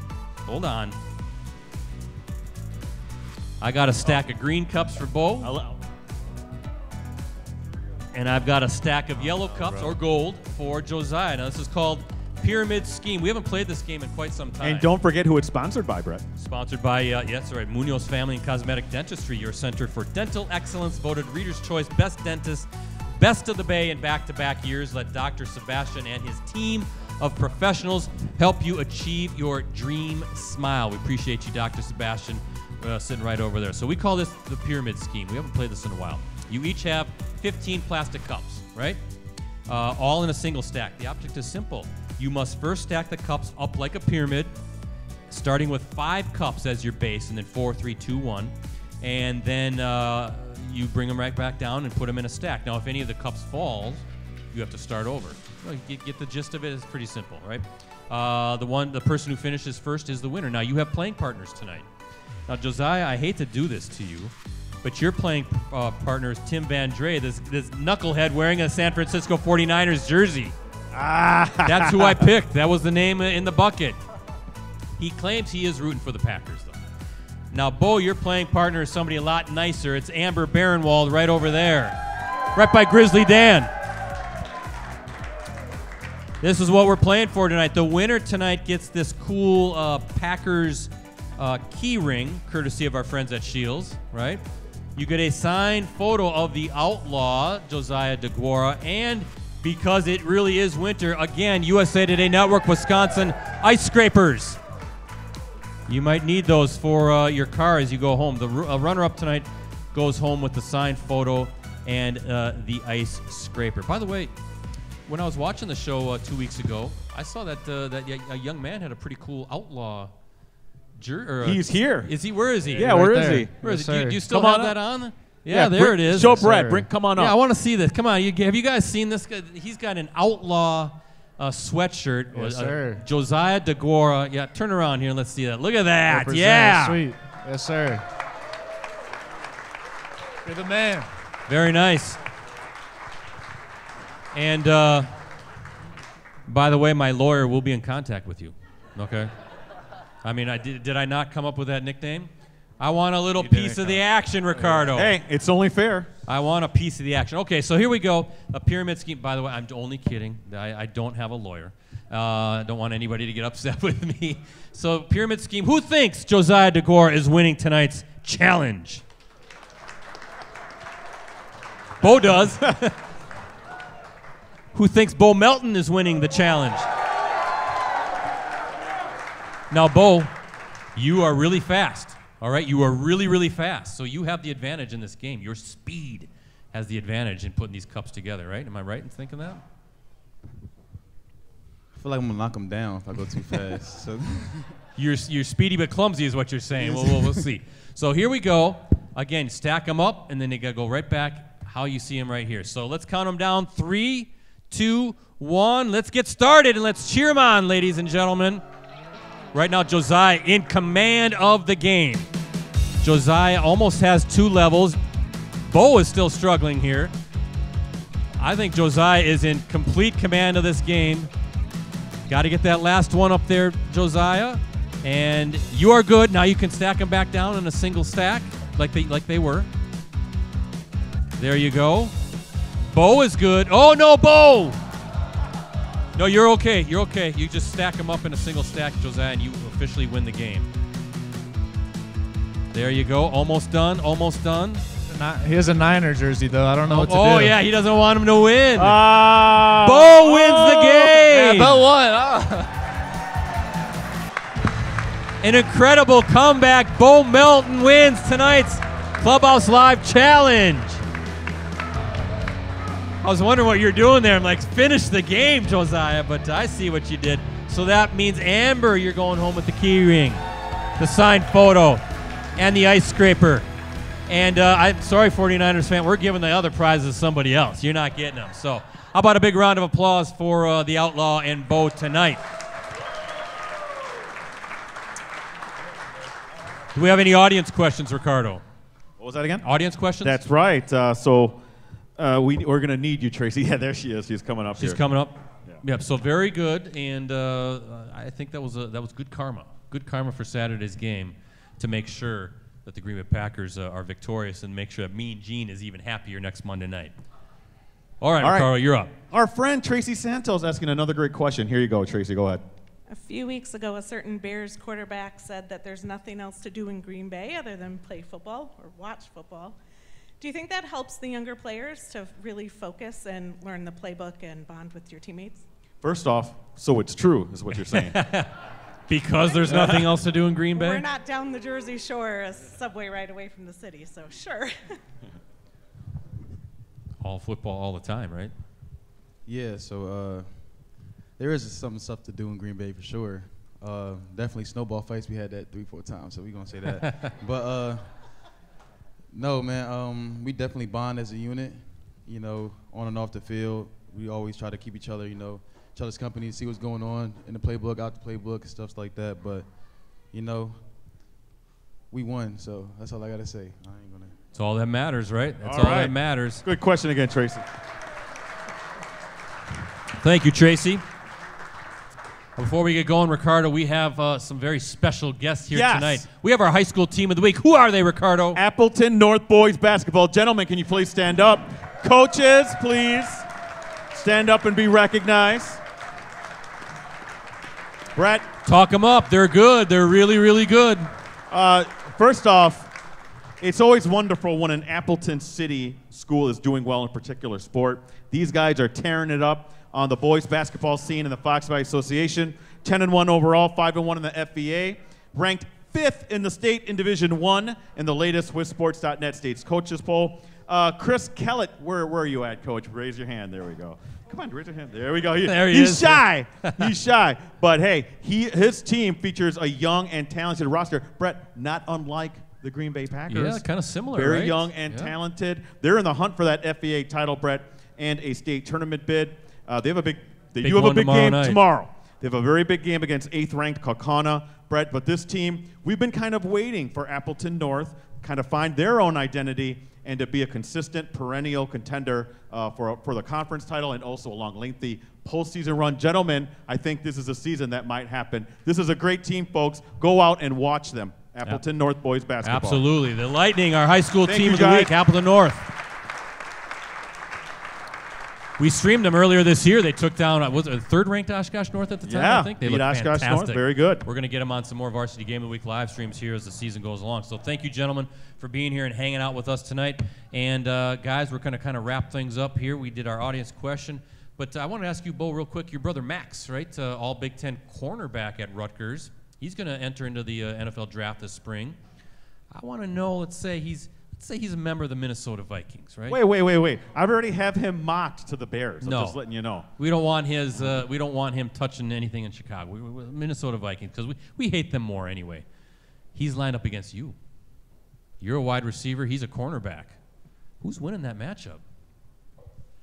Hold on. I got a stack of green cups for Bo, I'll- and I've got a stack of yellow cups or gold for Josiah. Now this is called Pyramid Scheme. We haven't played this game in quite some time. And don't forget who it's sponsored by, Brett. Sponsored by, uh, yes, all right, Munoz Family and Cosmetic Dentistry, your center for dental excellence, voted Reader's Choice Best Dentist, Best of the Bay in back to back years. Let Dr. Sebastian and his team of professionals help you achieve your dream smile. We appreciate you, Dr. Sebastian, uh, sitting right over there. So we call this the pyramid scheme. We haven't played this in a while. You each have 15 plastic cups, right? Uh, all in a single stack. The object is simple. You must first stack the cups up like a pyramid, starting with five cups as your base, and then four, three, two, one, and then uh, you bring them right back down and put them in a stack. Now, if any of the cups falls, you have to start over. Well, get, get the gist of it. It's pretty simple, right? Uh, the one, the person who finishes first is the winner. Now, you have playing partners tonight. Now, Josiah, I hate to do this to you, but your playing uh, partner is Tim Van Dre, this, this knucklehead wearing a San Francisco 49ers jersey. Ah. That's who I picked. That was the name in the bucket. He claims he is rooting for the Packers, though. Now, Bo, your playing partner is somebody a lot nicer. It's Amber Barenwald right over there, right by Grizzly Dan. This is what we're playing for tonight. The winner tonight gets this cool uh, Packers uh, key ring, courtesy of our friends at Shields, right? You get a signed photo of the outlaw, Josiah Deguara, and because it really is winter, again, USA Today Network, Wisconsin ice scrapers. You might need those for uh, your car as you go home. The uh, runner-up tonight goes home with the signed photo and uh, the ice scraper. By the way, when I was watching the show uh, two weeks ago, I saw that uh, that a young man had a pretty cool outlaw. Jer- or, uh, He's here. Is he? Where is he? Yeah, where is there. he? Where is Yes, he? Do you, sir. do you still Come have on that on? Yeah, there bring- it is. Show Yes, Brett. sir. Bring, come on up. Yeah, I want to see this. Come on, you, have you guys seen this? guy? He's got an outlaw uh, sweatshirt. Yes, uh, sir. Josiah Deguara. Yeah, turn around here and let's see that. Look at that. Represent. Yeah. Sweet. Yes, sir. You're the man. Very nice. And uh, by the way, my lawyer will be in contact with you. Okay. I mean, I did. Did I not come up with that nickname? I want a little piece of the action, Ricardo. Hey, it's only fair. I want a piece of the action. Okay, so here we go. A pyramid scheme. By the way, I'm only kidding. I, I don't have a lawyer. Uh, I don't want anybody to get upset with me. So, pyramid scheme. Who thinks Josiah Deguara is winning tonight's challenge? Bo does. Who thinks Bo Melton is winning the challenge? Now, Bo, you are really fast. All right, you are really, really fast. So you have the advantage in this game. Your speed has the advantage in putting these cups together, right? Am I right in thinking that? I feel like I'm gonna knock them down if I go too fast. So You're, you're speedy but clumsy, is what you're saying. Well, we'll, we'll see. So here we go. Again, stack them up, and then they gotta go right back how you see them right here. So let's count them down. Three, two, one. Let's get started, and let's cheer them on, ladies and gentlemen. Right now, Josiah in command of the game. Josiah almost has two levels. Bo is still struggling here. I think Josiah is in complete command of this game. Got to get that last one up there, Josiah. And you are good. Now you can stack them back down in a single stack like they like they were. There you go. Bo is good. Oh no, Bo! No, you're okay. You're okay. You just stack them up in a single stack, Josiah, and you officially win the game. There you go. Almost done. Almost done. He has a Niner jersey though. I don't know what to oh do. Oh, yeah, he doesn't want him to win. Ah. Bo wins the game. Yeah, Bo won. Oh. An incredible comeback. Bo Melton wins tonight's Clubhouse Live Challenge. I was wondering what you're doing there. I'm like, finish the game, Josiah, but I see what you did. So that means Amber, you're going home with the key ring, the signed photo, and the ice scraper. And uh, I'm sorry, 49ers fan, we're giving the other prizes to somebody else. You're not getting them. So How about a big round of applause for uh, the Outlaw and Bo tonight? Do we have any audience questions, Ricardo? What was that again? Audience questions? That's right. Uh, so uh, we, we're going to need you, Tracy. Yeah, there she is. She's coming up She's here. coming up. Yeah. Yep. So very good, and uh, I think that was a, that was good karma. Good karma for Saturday's game to make sure that the Green Bay Packers uh, are victorious and make sure that Mean Gene is even happier next Monday night. All right, All right. Ricardo, you're up. Our friend Tracy Santos asking another great question. Here you go, Tracy. Go ahead. A few weeks ago, a certain Bears quarterback said that there's nothing else to do in Green Bay other than play football or watch football. Do you think that helps the younger players to really focus and learn the playbook and bond with your teammates? First off, so it's true, is what you're saying. Because there's nothing else to do in Green Bay. We're not down the Jersey Shore, a subway right away from the city, so sure. all football all the time, right? Yeah, so uh, there is some stuff to do in Green Bay for sure. Uh, definitely snowball fights. We had that three, four times, so we're gonna say that. but uh, no, man, um, we definitely bond as a unit. You know, on and off the field, we always try to keep each other, you know, each other's company, see what's going on in the playbook, out the playbook, and stuff like that. But you know, we won, so that's all I gotta say. I ain't gonna. That's all that matters, right? That's All all, right. that matters. Good question again, Tracy. Thank you, Tracy. Before we get going, Ricardo, we have uh, some very special guests here Yes. tonight. We have our high school team of the week. Who are they, Ricardo? Appleton North Boys Basketball. Gentlemen, can you please stand up? Coaches, please stand up and be recognized. Brett, Talk them up. They're good. They're really, really good. uh, first off, it's always wonderful when an Appleton City school is doing well in a particular sport. These guys are tearing it up on the boys basketball scene in the Fox Valley Association. 10 and 1 overall, 5 and 1 in the FVA. Ranked fifth in the state in Division 1 in the latest WisSports.net States Coaches Poll. Uh, Chris Kellett, where, where are you at, Coach? Raise your hand. There we go. Come on, raise your hand. There we go. He- There he he's is. shy. he's shy. But hey, he his team features a young and talented roster. Brett, not unlike the Green Bay Packers. Yeah, kind of similar. Very right? young and Yeah. talented. They're in the hunt for that FVA title, Brett, and a state tournament bid. Uh, they have a big. They Big do have a one big tomorrow game night. tomorrow. They have a very big game against eighth-ranked Kaukauna, Brett. But this team, we've been kind of waiting for Appleton North kind of find their own identity and to be a consistent, perennial contender uh, for for the conference title and also a long, lengthy postseason run. Gentlemen, I think this is a season that might happen. This is a great team, folks. Go out and watch them. Appleton North boys basketball. Absolutely. The Lightning, our high school Thank team you, of the guys. week, Appleton North. We streamed them earlier this year. They took down, uh, was it third ranked Oshkosh North at the time? Yeah, I think they beat Oshkosh North. fantastic. Very good. We're going to get them on some more Varsity Game of the Week live streams here as the season goes along. So thank you, gentlemen, for being here and hanging out with us tonight. And uh, guys, we're going to kind of wrap things up here. We did our audience question. But uh, I want to ask you, Bo, real quick. Your brother Max, right? Uh, all Big Ten cornerback at Rutgers. He's going to enter into the uh, NFL draft this spring. I want to know. Let's say he's say he's a member of the Minnesota Vikings, right? Wait, wait, wait, wait. I've already have him mocked to the Bears. I'm No. just letting you know. We don't want his. Uh, we don't want him touching anything in Chicago. We, we, Minnesota Vikings because we, we hate them more anyway. He's lined up against you. You're a wide receiver. He's a cornerback. Who's winning that matchup?